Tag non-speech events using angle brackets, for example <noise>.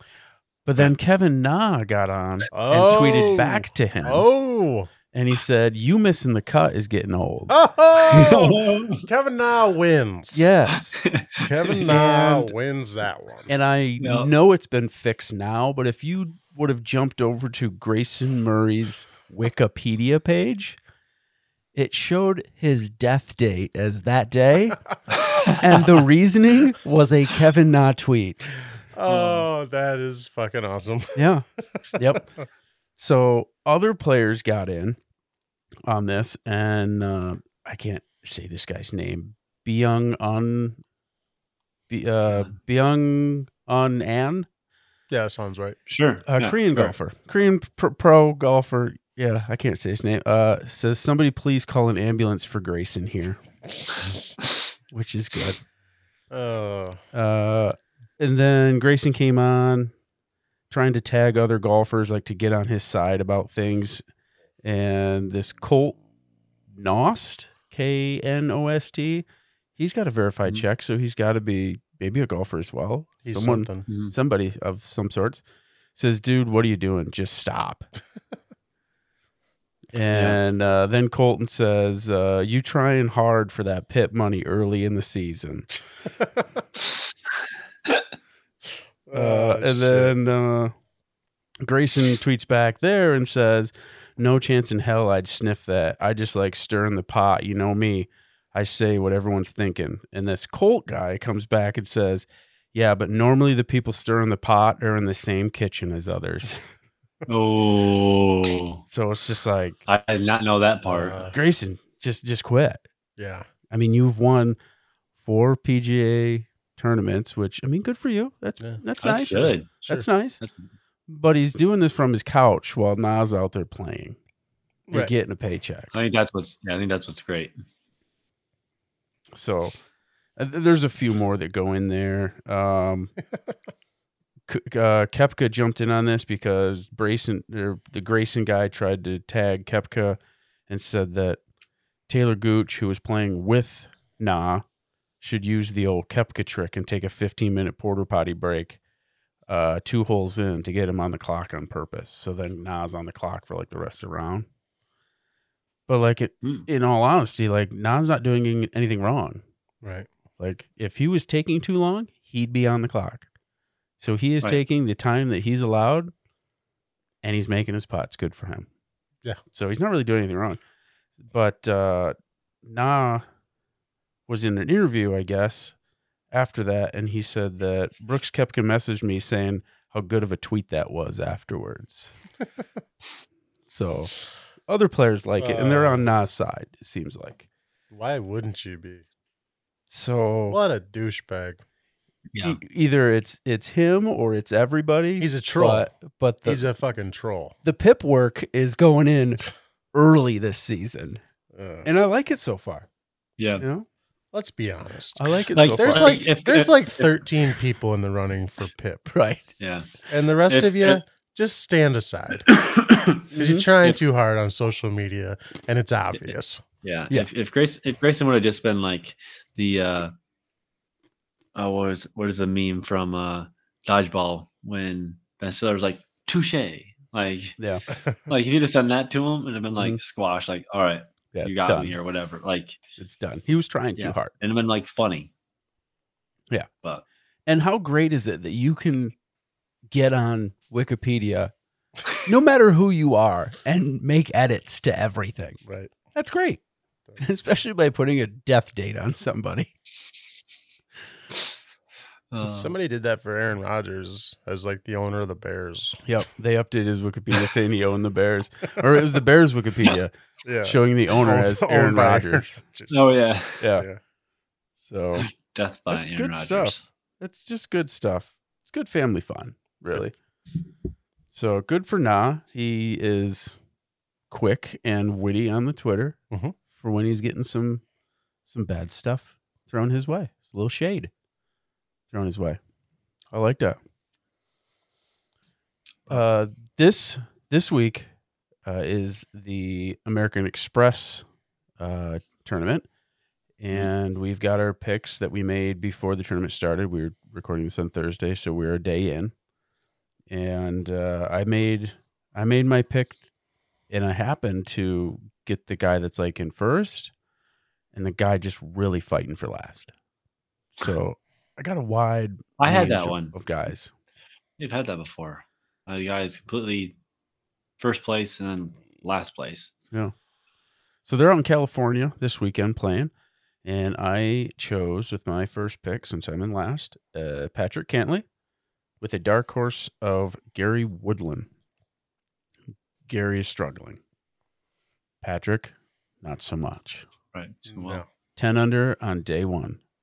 But then Kevin Na got on and tweeted back to him. <laughs> Oh, And he said, You missing the cut is getting old. oh, Kevin Na wins. Yes. Kevin Na And- wins that one. And I No. know it's been fixed now, but if you would have jumped over to Grayson Murray's Wikipedia page, it showed his death date as that day. and the <laughs> reasoning was a Kevin Na tweet. <laughs> oh, that is fucking awesome. <laughs> Yeah. Yep. So other players got in on this, and uh, I can't say this guy's name. Byung Un, By- uh, Byung Un An, Yeah, sounds right. sure. a yeah, Uh, Korean sure. golfer, Korean pro, pro golfer. Yeah, I can't say his name. Uh, says somebody please call an ambulance for Grayson here, which is good. Oh, Uh, and then Grayson came on trying to tag other golfers, like to get on his side about things. And this Colt Nost, K N O S T, he's got a verified Mhm. check, so he's got to be maybe a golfer as well. he's Someone, something. Mhm. somebody of some sorts says, "Dude, what are you doing? Just stop." and uh, then Colton says, uh, "You trying hard for that pit money early in the season." Oh, Uh, and shit. then uh, Grayson tweets back there and says, No chance in hell I'd sniff that. I just like stirring the pot. You know me. I say what everyone's thinking. And this Colt guy comes back and says, Yeah, but normally the people stirring the pot are in the same kitchen as others. <laughs> <laughs> Oh, so it's just like, I did not know that part. Uh, Grayson, just just quit. yeah, I mean, you've won four PGA tournaments, which I mean, good for you. That's Yeah. that's, That's nice. good. That's nice. That's But he's doing this from his couch while Nas out there playing and Right. getting a paycheck. I think that's what's. Yeah, I think that's what's great. So uh, th- there's a few more that go in there. Um, K- uh, Kepka jumped in on this because Grayson, er, the Grayson guy, tried to tag Kepka and said that Taylor Gooch, who was playing with Nah, should use the old Kepka trick and take a 15 minute porter potty break. Uh, two holes in to get him on the clock on purpose. So then Nah's on the clock for like the rest of the round. But like it, Hmm. in all honesty, like Nas not doing any- anything wrong. right. Like if he was taking too long, he'd be on the clock. So he is Right. taking the time that he's allowed, and he's making his putts. Good for him. Yeah. So he's not really doing anything wrong. But uh, Nah was in an interview, I guess, after that, and he said that Brooks Kepka messaged me saying how good of a tweet that was afterwards. so other players like it, and they're on Nah's side. It seems like. Why wouldn't you be? So What a douchebag. Yeah. E- either it's it's him or it's everybody. He's a troll. But, but the He's a fucking troll. the pip work is going in early this season, Uh, and I like it so far. Yeah. You know, let's be honest. I like it. Like, so There's far. far. like If- there's if- like if- 13 people in the running for <laughs> Pip, right. <coughs> Yeah. and the rest If- of you if- just stand aside because you're Mhm. trying If- too hard on social media, and it's obvious. Yeah. Yeah. If, if Grace if Grayson would have just been like the uh oh what is what is the meme from uh dodgeball when Ben Stiller's like touche. Like Yeah. like if you just done that to him and have been like Mhm. squash, like, all right, Yeah, you it's got done. me or whatever. Like It's done. He was trying too Yeah. hard. and been like funny. Yeah. But And how great is it that you can get on Wikipedia, no matter who you are, and make edits to everything? Right. That's great, especially by putting a death date on somebody. Um, uh, Somebody did that for Aaron Rodgers as like the owner of the Bears. Yep, they updated his Wikipedia saying he owned the Bears, or it was the Bears Wikipedia Yeah. showing the owner Owned- as owned Aaron by Rodgers. Rodgers. Oh yeah. <laughs> Yeah. Yeah. So Death by That's Aaron good stuff. Rodgers. it's just good stuff. It's good family fun, really. So good for Nah. He is quick and witty on the Twitter Mhm. for when he's getting some some bad stuff thrown his way. It's a little shade thrown his way. I like that. Uh, this this week uh, is the American Express uh, tournament. And we've got our picks that we made before the tournament started. We were recording this on Thursday, so we're a day in. And uh, I made I made my pick, and I happened to get the guy that's like in first, and the guy just really fighting for last. So I got a wide. I range had that of- one. of guys. You've had that before. Uh, the guy is completely first place and then last place. So they're out in California this weekend playing, and I chose with my first pick, since I'm in last, uh, Patrick Cantley, with a dark horse of Gary Woodland. Gary is struggling. Patrick, not so much. Right. So, No. well, uh, Ten under on day one.